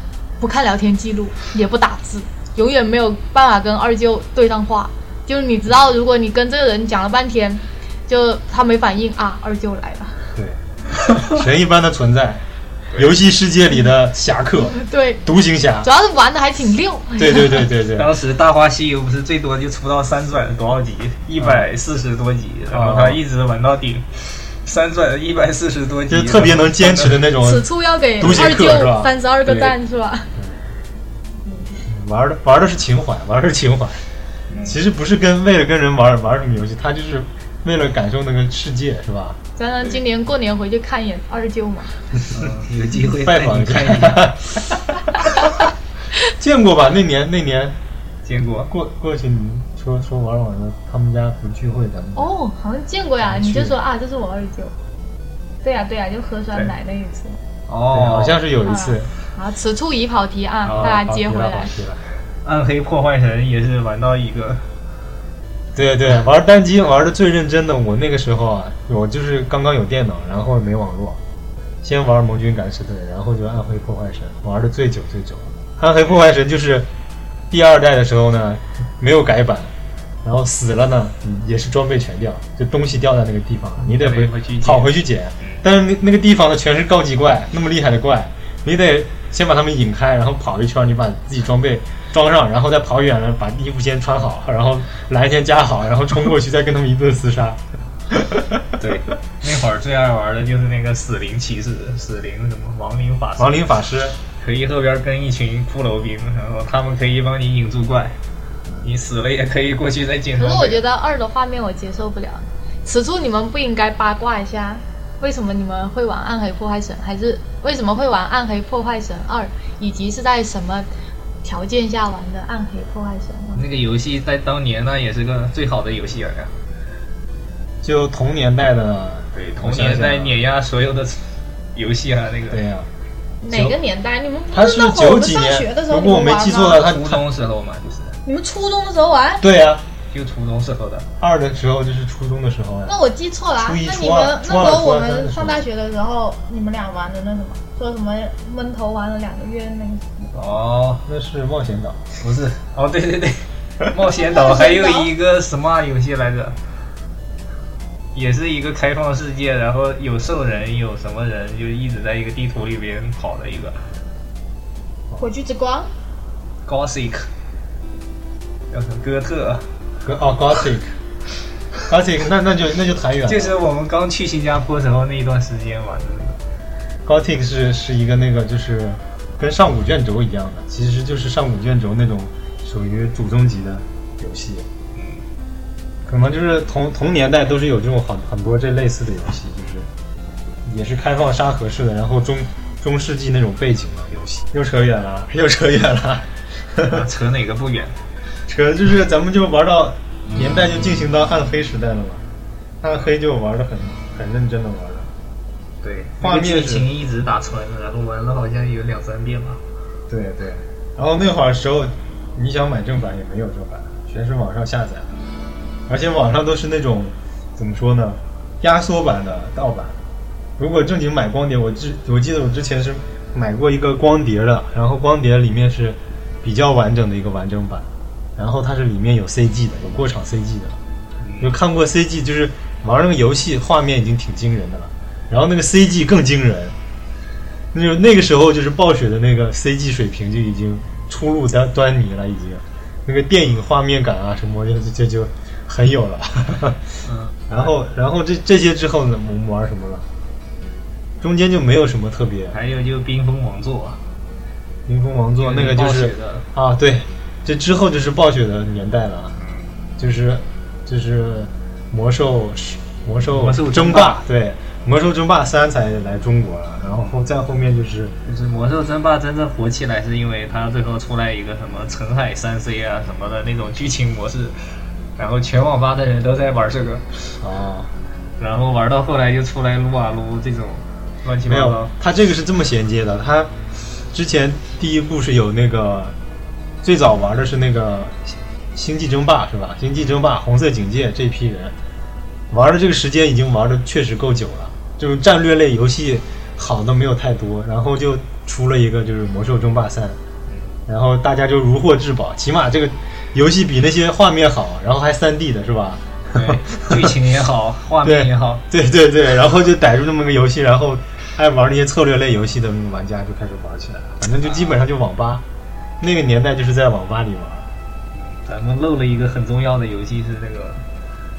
不看聊天记录，也不打字，永远没有办法跟二舅对上话。就是你知道，如果你跟这个人讲了半天，就他没反应啊，二舅来了。对，神一般的存在，游戏世界里的侠客， 对，独行侠主，要是玩的还挺溜。对对对对对，当时《大话西游》不是最多就出到三转多少集，一百四十多集，啊然后他一直玩到顶，三转一百四十多集，就是特别能坚持的那种，此处要给读写二课是吧舅三十二个赞是吧？玩的玩的是情怀，玩的是情怀。嗯其实不是跟为了跟人玩玩什么游戏，他就是为了感受那个世界，是吧？咱咱今年过年回去看一眼二舅嘛。嗯有机会带拜访你一看一下。下，见过吧？那年那年结果过过去，你说说玩网游，他们家不是聚会，咱们哦，好像见过呀，嗯你就是说啊，这是我二舅。对呀对呀，就喝酸奶那一次。对哦，好像是有一次，啊，此处已跑题啊，啊大家接回跑来。题了跑题了暗黑破坏神也是玩到一个，对对，玩单机玩的最认真的，我那个时候啊，我就是刚刚有电脑，然后没网络，先玩盟军敢死队，然后就暗黑破坏神，玩的最久最久。暗黑破坏神就是第二代的时候呢，没有改版，然后死了呢，也是装备全掉，就东西掉在那个地方，你得回去捡跑回去捡。但是那那个地方呢，全是高级怪，那么厉害的怪，你得先把他们引开，然后跑一圈，你把自己装备装上，然后再跑远了，把衣服先穿好，然后蓝先加好，然后冲过去再跟他们一顿厮杀。对， 那会儿最爱玩的就是那个死灵骑士、死灵什么亡灵法师，亡灵法师，可以后边跟一群骷髅兵，然后他们可以帮你引住怪，你死了也可以过去再捡可装备。是我觉得二的画面我接受不了。此处你们不应该八卦一下，为什么你们会玩《暗黑破坏神》，还是为什么会玩《暗黑破坏神二》，以及是在什么条件下玩的《暗黑破坏神》吗？那个游戏在当年那也是个最好的游戏了啊呀，就同年代的，对，我同想年想代啊碾压所有的游戏啊，那对个呀、哪个年代？你们他不是那会儿九我们几上学年的，时候如你果我们没玩记错吗？的话，初他中时候嘛，就是你们初中的时候玩？对啊呀、就初中时候的，二的时候就是初中的时候呀、那我记错了啊、初一那初你二们那初二时初候二我三的时们候上大学的时候，你们俩玩的那什么，说什么闷头玩了两个月那个，哦，那是冒险岛，不是，哦， 对对对，冒险岛还有一个什么游戏来着？也是一个开放世界，然后有兽人，有什么人，就一直在一个地图里边跑的一个火炬之光 Gothic，叫什么哥特，啊哦，Gothic。Gothic，那那就那就谈远了。就是我们刚去新加坡时候那一段时间玩的那个。 Gothic 是是一个那个就是跟上古卷轴一样的，其实就是上古卷轴那种属于祖宗级的游戏，嗯，可能就是同同年代都是有这种很很多这类似的游戏，就是也是开放沙盒式的，然后中中世纪那种背景的游 戏。又扯远了，又扯远了， 啊扯哪个不远？扯就是咱们就玩到年代就进行到暗黑时代了嘛，暗黑就玩的很很认真的玩了。对，画面是那个剧情一直打穿，然后玩了好像有两三遍吧。对对，然后那会儿时候，你想买正版也没有正版，全是网上下载，而且网上都是那种怎么说呢，压缩版的盗版。如果正经买光碟，我之我记得我之前是买过一个光碟的，然后光碟里面是比较完整的一个完整版，然后它是里面有 CG 的，有过场 CG 的。有看过 CG，就是玩那个游戏画面已经挺惊人的了，然后那个 CG 更惊人，那就那个时候就是暴雪的那个 CG 水平就已经初露端端倪了，已经那个电影画面感啊什么就就就很有了。 嗯，然后然后这这些之后呢，我们玩什么了？中间就没有什么特别。还有就是冰封王座，啊云峰王座那个嗯就暴是雪的啊，对，这之后就是暴雪的年代了啊。就是就是魔兽魔兽魔兽争争霸霸，对，魔兽争霸三才来中国了，然后再后面就是就是魔兽争霸真正火起来，是因为它最后出来一个什么澄海三 C 啊什么的那种剧情模式，然后全网吧的人都在玩这个，啊，然后玩到后来就出来撸啊撸这种乱七没八有糟，，它这个是这么衔接的，它之前第一部是有那个最早玩的是那个星星际争霸是吧？星际争霸、红色警戒这批人玩的这个时间已经玩的确实够久了，就是战略类游戏好的没有太多，然后就出了一个就是魔兽争霸三。然后大家就如获至宝，起码这个游戏比那些画面好，然后还3 D 的是吧？对，剧情也 好，画面也好，对对对，然后就逮住这么个游戏，然后爱玩那些策略类游戏的那个玩家就开始玩起来了，反正就基本上就网吧，那个年代就是在网吧里玩。咱们漏了一个很重要的游戏是那个